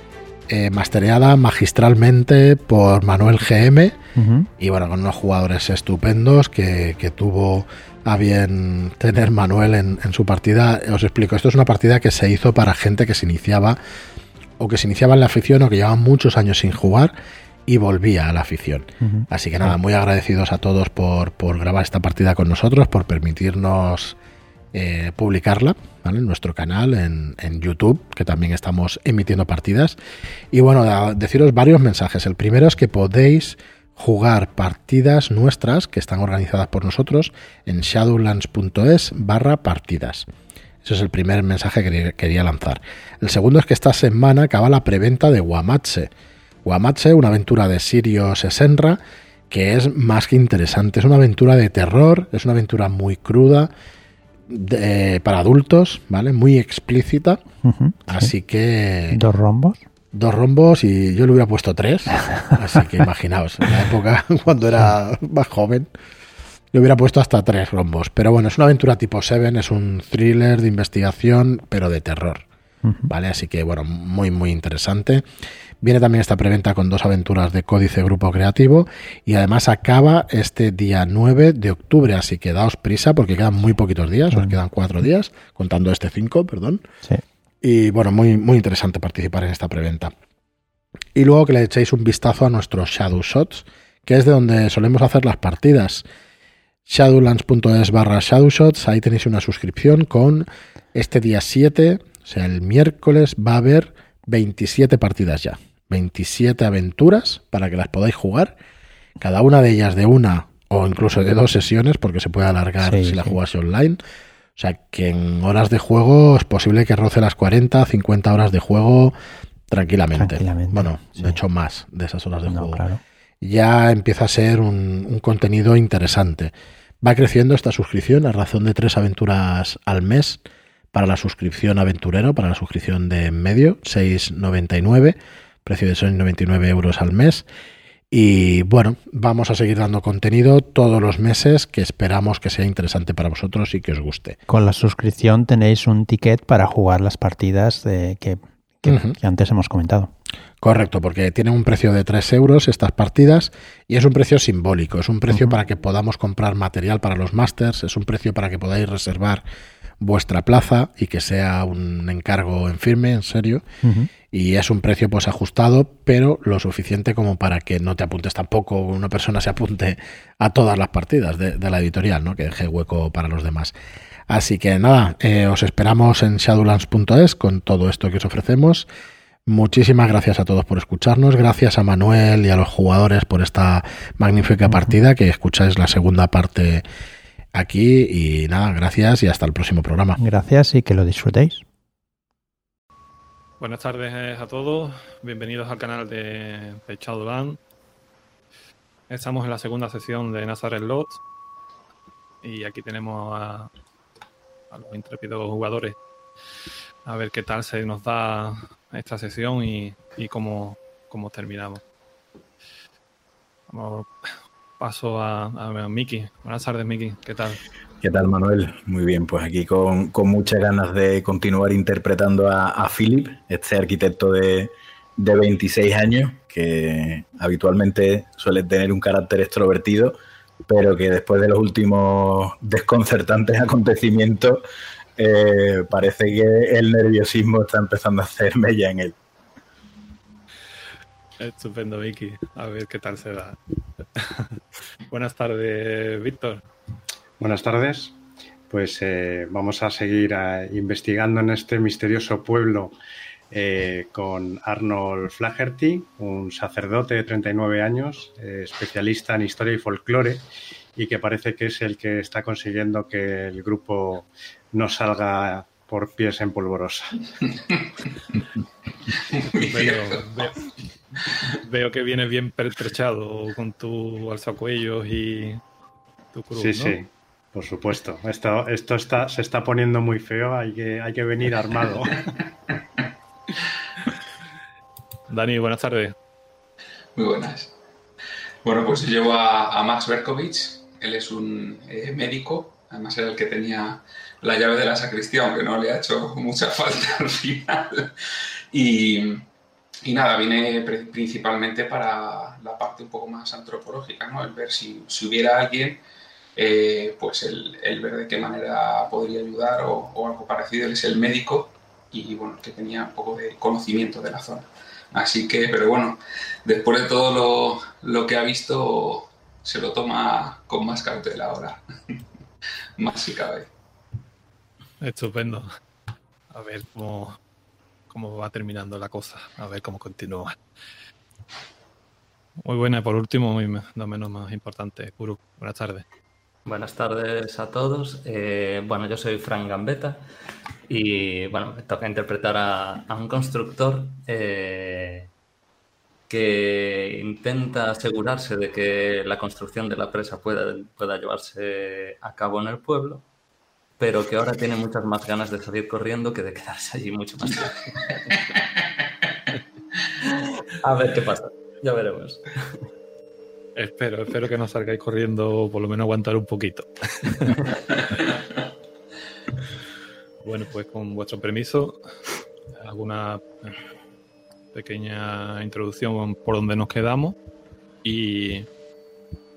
eh, mastereada magistralmente por Manuel GM y bueno, con unos jugadores estupendos que, tuvo a bien tener Manuel en, en su partida. Os explico, esto es una partida que se hizo para gente que se iniciaba o que se iniciaba en la afición o que llevaban muchos años sin jugar y volvía a la afición. Así que nada, muy agradecidos a todos por, grabar esta partida con nosotros, por permitirnos eh, publicarla en nuestro canal, en, YouTube, que también estamos emitiendo partidas. Y bueno, deciros varios mensajes. El primero es que podéis jugar partidas nuestras que están organizadas por nosotros en shadowlands.es barra partidas. Ese es el primer mensaje que quería lanzar. El segundo es que esta semana acaba la preventa de Guamatse. Guamatse, una aventura de Sirio Sesenra, que es más que interesante. Es una aventura de terror, es una aventura muy cruda, para adultos, ¿vale? Muy explícita. así que. ¿Dos rombos? Dos rombos y yo le hubiera puesto tres. Así que imaginaos, en la época cuando era más joven le hubiera puesto hasta tres rombos. Pero bueno, es una aventura tipo Seven, es un thriller de investigación, pero de terror. ¿Vale? Así que bueno, muy, muy interesante. Viene también esta preventa con dos aventuras de códice grupo creativo y además acaba este día 9 de octubre, así que daos prisa porque quedan muy poquitos días, os quedan cuatro días, contando este cinco, perdón. Sí. Y bueno, muy, muy interesante participar en esta preventa. Y luego que le echéis un vistazo a nuestros Shadow Shots, que es de donde solemos hacer las partidas shadowlands.es barra shadowshots, ahí tenéis una suscripción con este día 7, o sea, el miércoles va a haber 27 partidas ya, 27 aventuras para que las podáis jugar, cada una de ellas de una o incluso de dos sesiones, porque se puede alargar si la jugáis online. O sea, que en horas de juego es posible que roce las 40, 50 horas de juego tranquilamente. bueno, de hecho más de esas horas de juego. Ya empieza a ser un contenido interesante. Va creciendo esta suscripción a razón de tres aventuras al mes para la suscripción aventurero, para la suscripción de medio, 6,99, precio de 6,99 euros al mes. Y bueno, vamos a seguir dando contenido todos los meses que esperamos que sea interesante para vosotros y que os guste. Con la suscripción tenéis un ticket para jugar las partidas de que, que antes hemos comentado. Correcto, porque tienen un precio de 3 euros estas partidas y es un precio simbólico, es un precio para que podamos comprar material para los másters, es un precio para que podáis reservar vuestra plaza y que sea un encargo en firme, en serio. Y es un precio pues ajustado, pero lo suficiente como para que no te apuntes tampoco, una persona se apunte a todas las partidas de, la editorial, ¿no? que deje hueco para los demás. Así que nada, eh, os esperamos en shadowlands.es con todo esto que os ofrecemos. Muchísimas gracias a todos por escucharnos, gracias a Manuel y a los jugadores por esta magnífica partida, que escucháis la segunda parte aquí y nada, gracias y hasta el próximo programa. Gracias y que lo disfrutéis. Buenas tardes a todos, bienvenidos al canal de, de Shadowland. Estamos en la segunda sesión de Nazareth Lot y aquí tenemos a, a los intrépidos jugadores a ver qué tal se nos da esta sesión y, cómo, terminamos. paso a, a Miki. Buenas tardes, Miki. ¿Qué tal? ¿Qué tal, Manuel? Muy bien, pues aquí con, muchas ganas de continuar interpretando a, Philip, este arquitecto de, de 26 años, que habitualmente suele tener un carácter extrovertido, pero que después de los últimos desconcertantes acontecimientos eh, parece que el nerviosismo está empezando a hacer mella en él. Estupendo, Vicky. A ver qué tal se da. Buenas tardes, Víctor. Buenas tardes. Pues eh, vamos a seguir eh, investigando en este misterioso pueblo con Arnold Flaherty, un sacerdote de 39 años, especialista en historia y folclore, y que parece que es el que está consiguiendo que el grupo no salga por pies en polvorosa. veo, que vienes bien pertrechado con tu alzacuellos y tu cruz. Sí, sí, por supuesto. Esto, esto está, se está poniendo muy feo, hay que, hay que venir armado. Dani, buenas tardes. Muy buenas. Bueno, pues yo llevo a, Max Berkovich. Él es un eh, médico, además era el que tenía la llave de la sacristía, aunque no le ha hecho mucha falta al final. Y, nada, vine principalmente para la parte un poco más antropológica, ¿no? El ver si, si hubiera alguien, eh, pues el, el, ver de qué manera podría ayudar o, o, algo parecido. Él es el médico y bueno, que tenía un poco de conocimiento de la zona. Así que, pero bueno, después de todo lo, lo que ha visto, se lo toma con más cautela ahora. más si cabe. Estupendo. A ver cómo, cómo va terminando la cosa, a ver cómo continúa. Muy buena, por último, y no menos más importante, Kuru. Buenas tardes. Buenas tardes a todos. Eh, bueno, yo soy Frank Gambetta y bueno, me toca interpretar a, un constructor eh, que intenta asegurarse de que la construcción de la presa pueda, pueda llevarse a cabo en el pueblo pero que ahora tiene muchas más ganas de salir corriendo que de quedarse allí mucho más tiempo. A ver qué pasa, ya veremos. Espero, espero que no salgáis corriendo, por lo menos aguantar un poquito. bueno, pues con vuestro permiso, alguna pequeña introducción por donde nos quedamos y,